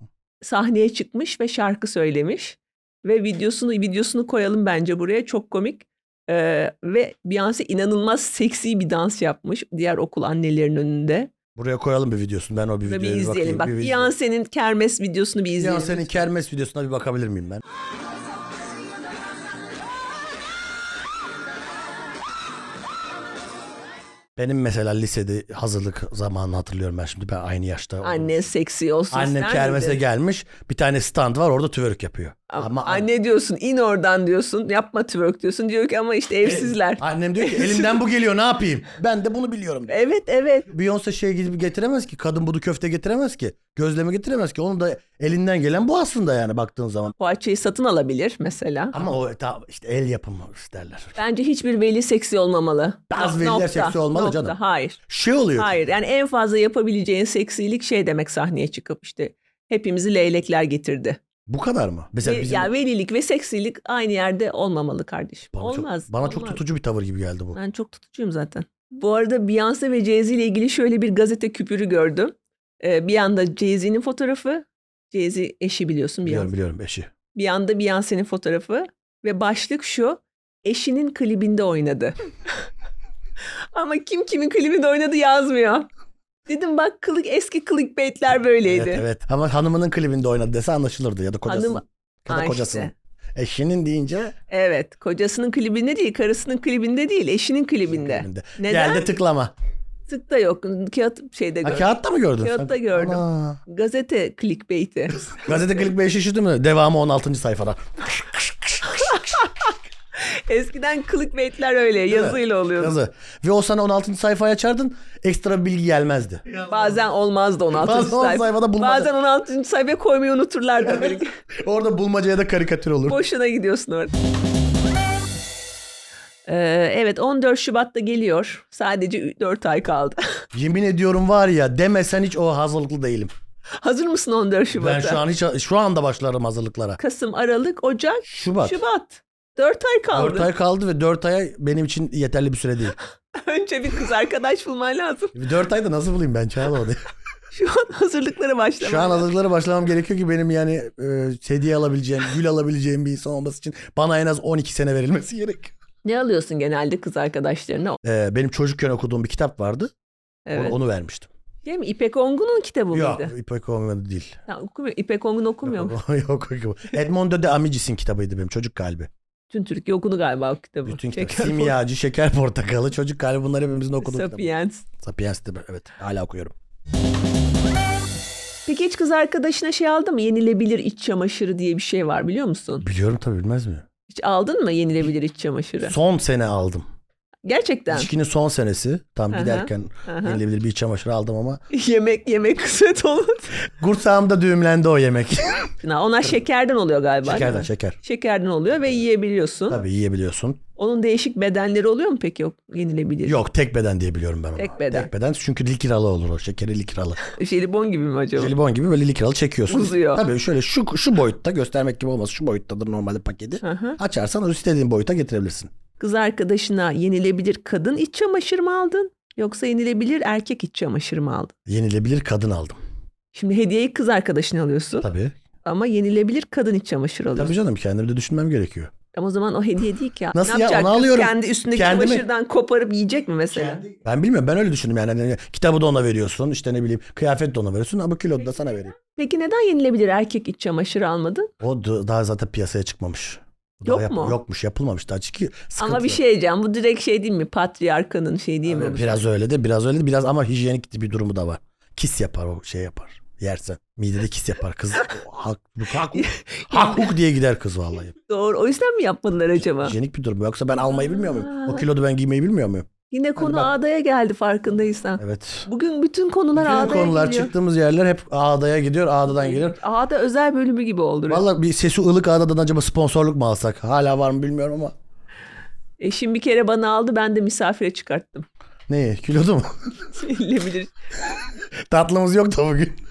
sahneye çıkmış ve şarkı söylemiş. Ve videosunu videosunu koyalım bence buraya. Çok komik. Ee, ve Beyoncé inanılmaz seksi bir dans yapmış diğer okul annelerinin önünde. Buraya koyalım bir videosunu. Ben o bir Ve bir videoya bir izleyelim. bakayım. Bak Beyoncé'nin kermes videosunu bir izleyelim. Beyoncé'nin kermes videosuna bir bakabilir miyim ben? Benim mesela lisede hazırlık zamanını hatırlıyorum ben şimdi. Ben aynı yaşta. oldum. Anne seksi olsun. Annem ister kermese miydin? gelmiş. Bir tane stand var orada tüvörük yapıyor. Ama, Ama an- anne diyorsun in oradan diyorsun yapma twerk diyorsun diyor ki ama E, işte evsizler. E- annem diyor ki elimden bu geliyor ne yapayım? Ben de bunu biliyorum. diyor. Evet evet. Beyoncé şey gidip getiremez ki. Kadın budu köfte getiremez ki. Gözleme getiremez ki. Onun da elinden gelen bu aslında yani baktığın zaman. Poğaçayı satın alabilir mesela. Ama o ta- işte el yapımı derler. Bence hiçbir veli seksi olmamalı. Bazı veliler seksi olmalı canım. Hayır. Şey oluyor. Hayır. Yani en fazla yapabileceğin seksilik şey demek sahneye çıkıp işte hepimizi leylekler getirdi. Bu kadar mı? Mesela Ve- bizim Yani velilik ve seksilik aynı yerde olmamalı kardeşim. bana olmaz. Çok, bana çok olmaz. tutucu bir tavır gibi geldi bu. Ben çok tutucuyum zaten. Bu arada Beyoncé ve Jay-Z ile ilgili şöyle bir gazete küpürü gördüm. Ee, bir yanda Jay-Z'nin fotoğrafı. Jay-Z eşi biliyorsun Biliyorum Beyoncé. biliyorum eşi. Bir yanda Beyoncé'nin fotoğrafı ve başlık şu. Eşinin klibinde oynadı. Ama kim kimin klibinde oynadı yazmıyor. Dedim bak kılık eski clickbaitler böyleydi. Evet evet. Ama hanımının klibinde oynadı dese anlaşılırdı ya da kocasının. Hanım- Ya da Aa, kocasının. işte. Eşinin deyince Evet, kocasının klibinde değil, karısının klibinde değil, eşinin klibinde. klibinde. Neden? Geldi tıklama. Tık da yok. Kağıt şeyde Ha, gördüm. kağıtta mı gördün? Kağıtta Sen- gördüm. Ana. Gazete clickbait'i. Gazete clickbait şişti mi? Devamı 16. sayfada. Eskiden clickbait'ler öyle mi? yazıyla oluyordu. Yazı. Ve o sana 16. sayfayı açardın ekstra bir bilgi gelmezdi. Bazen olmazdı 16. Bazen on sayfa. sayfada bulmaca. Bazen 16. sayfaya koymayı unuturlardı. Böyle Orada bulmacaya da karikatür olur. Boşuna gidiyorsun orada. Ee, evet 14 Şubat'ta geliyor. Sadece 4 ay kaldı. Yemin ediyorum var ya demesen hiç o hazırlıklı değilim. Hazır mısın 14 Şubat'a? Ben şu an hiç şu anda başlarım hazırlıklara. Kasım, Aralık, Ocak, Şubat. Şubat. 4 ay kaldı. 4 ay kaldı ve 4 aya benim için yeterli bir süre değil. Önce bir kız arkadaş bulman lazım. 4 ayda nasıl bulayım ben Çağla onu? Şu an hazırlıklara başlaman Şu an lazım. hazırlıklara başlamam gerekiyor ki benim yani e, hediye alabileceğim, gül alabileceğim bir insan olması için bana en az 12 sene verilmesi gerek. Ne alıyorsun genelde kız arkadaşlarına? E, benim çocukken okuduğum bir kitap vardı. Onu- Evet. Onu, vermiştim. Değil mi? İpek Ongun'un kitabı Yok mıydı? İpek Olmayan değil. Ha, okumuyor. İpek Ongun okumuyor mu? Yok, yok, yok. Edmondo de Amicis'in kitabıydı benim çocuk kalbi. Bütün Türkiye okudu galiba o kitabı. Bütün kitap. Şeker Simyacı, şeker portakalı, çocuk kalbi bunlar hepimizin okuduğu kitabı. Sapiens. Sapiens de evet hala okuyorum. Peki hiç kız arkadaşına şey aldın mı? Yenilebilir iç çamaşırı diye bir şey var biliyor musun? Biliyorum tabii bilmez mi? Hiç aldın mı yenilebilir iç çamaşırı? Son sene aldım. Gerçekten. İlişkinin son senesi. Tam Aha, giderken Aha. yenilebilir bir iç çamaşırı aldım ama yemek yemek kısmet olmadı. kursağımda düğümlendi o yemek. Na, Onlar şekerden oluyor galiba. değil Şekerden mi? şeker. Şekerden oluyor ve yiyebiliyorsun. Tabii yiyebiliyorsun. Onun değişik bedenleri oluyor mu peki o yenilebilir? Yok tek beden diye biliyorum ben onu. Tek beden. Tek beden çünkü likiralı olur o. Şekeri likiralı. Jelibon gibi mi acaba? Jelibon gibi böyle likiralı çekiyorsun. Uzuyor. Tabii şöyle şu şu boyutta göstermek gibi olmaz. Şu boyuttadır normalde paketi. Hı hı. Açarsan o istediğin boyuta getirebilirsin. Kız arkadaşına yenilebilir kadın iç çamaşır mı aldın? Yoksa yenilebilir erkek iç çamaşır mı aldın? Yenilebilir kadın aldım. Şimdi hediyeyi kız arkadaşına alıyorsun Tabii. ama yenilebilir kadın iç çamaşır alıyorsun. Tabii canım kendimi de düşünmem gerekiyor. Ama o zaman o hediye değil ki. Nasıl ne ya? yapacak? Onu Kız alıyorum. Kendi üstündeki Kendimi- çamaşırdan koparıp yiyecek mi mesela? Ben bilmiyorum ben öyle düşündüm yani. Hani kitabı da ona veriyorsun işte ne bileyim kıyafet de ona veriyorsun ama kilo da sana vereyim. Peki neden yenilebilir erkek iç çamaşırı almadın? O da- daha zaten piyasaya çıkmamış. O daha Yok mu? Yokmuş yapılmamış daha çünkü sıkıntı. Ama bir şey diyeceğim bu direkt şey değil mi? Patriarkanın şey değil mi? Biraz öyle de biraz öyle de biraz ama hijyenik bir durumu da var. Kis yapar o şey yapar. Yersen. Midede kis yapar kız. hak, hak, hak, huk diye gider kız vallahi. Doğru. O yüzden mi yapmadılar acaba? Hijyenik bir şey. durum. Yoksa ben almayı bilmiyor muyum? O Aa. kilodu ben giymeyi bilmiyor muyum? Yine konu bak. ağdaya geldi farkındaysan. Evet. Bugün bütün konular Bütün ağdaya konular geliyor. çıktığımız yerler hep ağdaya gidiyor. Ağdadan geliyor. Ağda özel bölümü gibi oldu. Valla bir sesi ılık ağdadan acaba sponsorluk mu alsak? Hala var mı bilmiyorum ama. Eşim bir kere bana aldı ben de misafire çıkarttım. Neyi? Kilodu mu? Yenilebilir. Tatlımız yoktu bugün.